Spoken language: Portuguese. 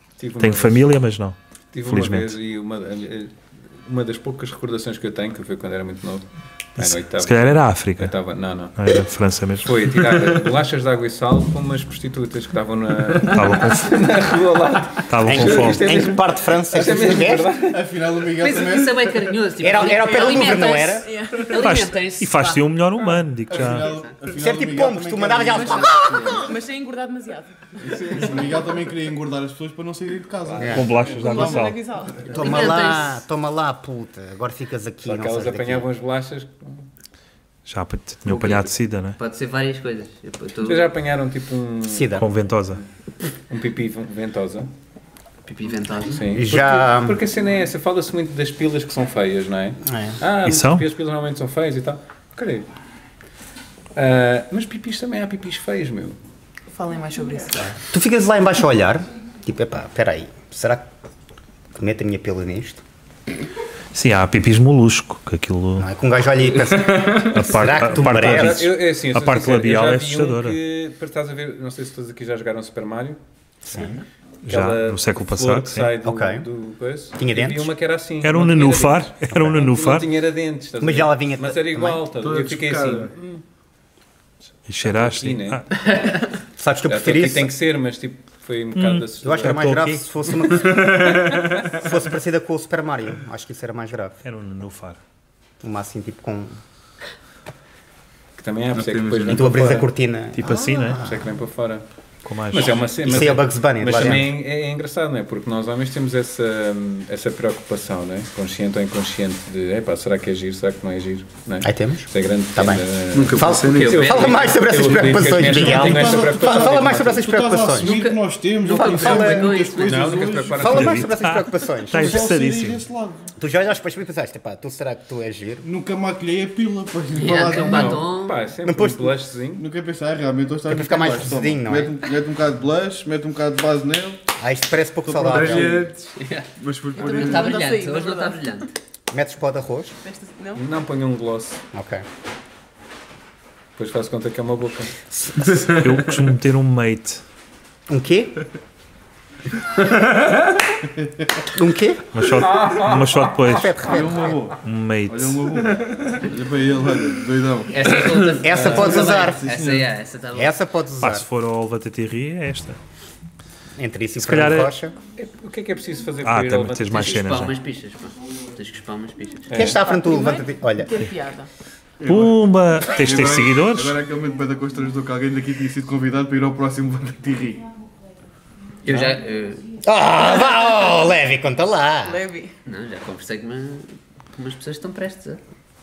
Tive uma Tenho vez- família, mas não. Tive felizmente. uma vez e uma, uma das poucas recordações que eu tenho, que foi quando era muito novo, à Se, noite se calhar era a África. estava. Não, não. Não era França mesmo. Foi tirar bolachas de água e sal para umas prostitutas que estavam na, Estavam com, fo- na rua lá. estavam Em, com é- fome. em que parte de França Isto é mesmo verdade. Afinal, o Miguel Mas também. isso é bem carinhoso. Tipo, Era- era o pé do Louvre, não era? Faz- Alimentem-se. e faz-te pá. um melhor humano, digo já. Afinal, afinal, Isso é o tipo Miguel pombos, também tu mandavas queria- elas. Mas sem engordar demasiado. O Miguel também queria engordar as pessoas para não saírem de casa. Com bolachas de água e Não, sal. não é guisal. Toma lá, toma lá, puta. Agora ficas aqui. Só Não que elas sais daqui. apanhavam as bolachas. Já pa- tinha apanhado de sida, não é? Pode ser várias coisas. Eu tô- Vocês já apanharam tipo um, Sida. Com ventosa. um pipi ventosa? Pipi ventado. Sim. Porque- Já- Porque, a cena é essa, fala-se muito das pilas que são feias, não é? É. Ah, E mas são? os pipis pilas normalmente são feios e tal. Creio. Ah, mas pipis também há pipis feios, meu. Falem mais sobre isso. Tu ficas lá embaixo a olhar, tipo, epá, peraí, será que meto a minha pila nisto? Sim, há pipis molusco, que aquilo. Não é que um gajo olha e pensa, A será que tu parte mereces? Cara, labi- eu- é assim, eu a sou parte sincero, labial eu já é vi um assustadora. que- para estás a ver, não sei se todos aqui já jogaram Super Mario. Já Aquela no século flor passado. que sim. sai do, Ok. do coisa. Tinha E vi dentes? uma que era assim. Era um não tinha nenúfar, dentes. era um Não nenúfar. tinha era dentes. estás a Mas ver? ela vinha Mas ta- era igual, estás a ver? eu fiquei assim. desfocada. E cheiraste. Sim, né? Ah, sabes que eu já estou aqui, preferi isso? tem É, que ser, mas tipo, foi um Hum. bocado Eu acho que assustador. era mais Estou grave aqui. se fosse uma se fosse parecida com o Super Mario. Acho que isso era mais grave. era um nenúfar. Uma assim, tipo, com... Que também é, por isso é que Não temos depois E vem tu para abres Então a fora. cortina. Tipo assim, né? Por isso é que vem para fora. Com mais. Mas é uma cena. Ah. Isso mas- é o Bugs Bunny, Mas lá também é, é engraçado, não é? Porque nós homens temos essa, hum, essa preocupação, não é? Consciente ou inconsciente de, epá, será que é giro, será que não é giro? Não é? Aí temos. Isso é grande. Está bem. Nunca Fala- pensei nisso. Eu- Fala mais sobre essas eu digo que as preocupações, minhas não Miguel. têm essa Fala- preocupação. é? Fala mais é sobre essas Tu estás a preocupações. assumir que nós temos, ou Fala- que fala- temos muitas coisas Não, nunca se hoje. prepara Fala para mais isso. sobre essas Ah, preocupações. tá. Mas só saírem Interessadíssimo. desse lado. Tu já olhas para as pessoas e pensaste, pá, tu será que tu és giro? Nunca maquilhei a pílula, É, pois. E um há aquele batom. Pá, é sempre Não um posto- blushzinho. Nunca pensei, ah, realmente hoje está É para ficar mais fedidinho, não é? Mete um, mete um bocado de blush, mete um bocado de base nele. Ah, isto parece pouco saudável. Brilhantes. Mas por por Não isso. está Não tá brilhante. saindo, Hoje não é está verdade. brilhante. Metes pó de arroz? Esta- Não? Não ponho um gloss, Ok. depois faço conta que é uma boca. Eu costumo ter um mate, Um quê? um quê? mas só, mas Ah, só depois. Repete, Olha repete. uma boa. Um mate. Olha uma boa. Olha para ele, olha, doidão. Essa é outra- Essa Ah, podes tá bem. usar. Essa é, essa está boa. Essa podes Pá, usar. se for ao Levatatirri, é esta. Entre isso e Se Fernando calhar é- Rocha. É- O que é que é preciso fazer Ah, para ir tem- ao tens levantamento? mais Tens que cenas. espalhar né? umas pichas. pá. Tens que espalhar umas pichas. Quem está à frente do é? levanta Olha, Ter piada. Pumba! Tens de ter Agora- seguidores? Agora é aquele momento bem constrangedor que alguém daqui tinha sido convidado para ir ao próximo Bandatirri. Eu já. eh, Ah, vá, oh, Levi, conta lá. Levi. Não, já conversei com, uma, com umas pessoas que estão prestes a.